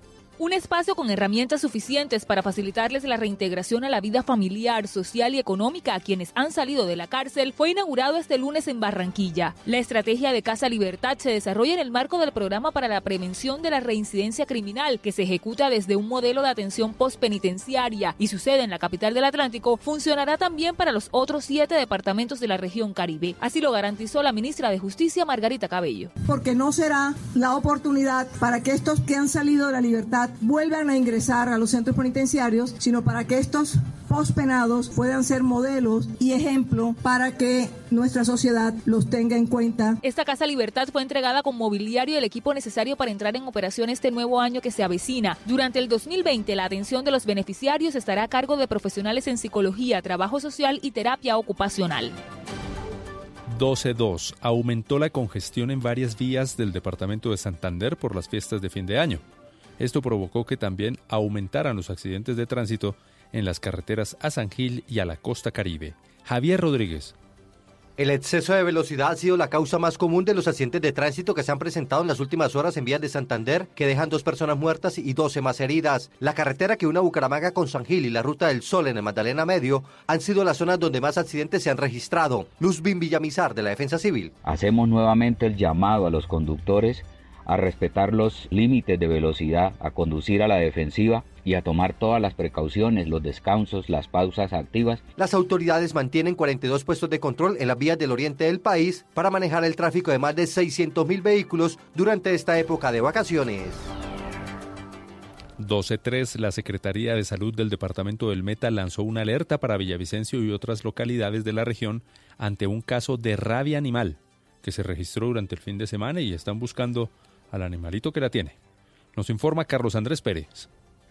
Un espacio con herramientas suficientes para facilitarles la reintegración a la vida familiar, social y económica a quienes han salido de la cárcel fue inaugurado este lunes en Barranquilla. La estrategia de Casa Libertad se desarrolla en el marco del programa para la prevención de la reincidencia criminal que se ejecuta desde un modelo de atención postpenitenciaria y su sede en la capital del Atlántico funcionará también para los otros siete departamentos de la región Caribe. Así lo garantizó la ministra de Justicia Margarita Cabello. Porque no será la oportunidad para que estos que han salido de la libertad vuelvan a ingresar a los centros penitenciarios, sino para que estos pospenados puedan ser modelos y ejemplo para que nuestra sociedad los tenga en cuenta. Esta Casa Libertad fue entregada con mobiliario y el equipo necesario para entrar en operación este nuevo año que se avecina. Durante el 2020, la atención de los beneficiarios estará a cargo de profesionales en psicología, trabajo social y terapia ocupacional. 12.2. Aumentó la congestión en varias vías del departamento de Santander por las fiestas de fin de año. Esto provocó que también aumentaran los accidentes de tránsito en las carreteras a San Gil y a la costa caribe. Javier Rodríguez. El exceso de velocidad ha sido la causa más común de los accidentes de tránsito que se han presentado en las últimas horas en vías de Santander, que dejan dos personas muertas y 12 más heridas. La carretera que une Bucaramanga con San Gil y la Ruta del Sol en el Magdalena Medio han sido las zonas donde más accidentes se han registrado. Luzbin Villamizar, de la Defensa Civil. Hacemos nuevamente el llamado a los conductores a respetar los límites de velocidad, a conducir a la defensiva y a tomar todas las precauciones, los descansos, las pausas activas. Las autoridades mantienen 42 puestos de control en las vías del oriente del país para manejar el tráfico de más de 600.000 vehículos durante esta época de vacaciones. 12.3. La Secretaría de Salud del Departamento del Meta lanzó una alerta para Villavicencio y otras localidades de la región ante un caso de rabia animal que se registró durante el fin de semana y están buscando al animalito que la tiene. Nos informa Carlos Andrés Pérez.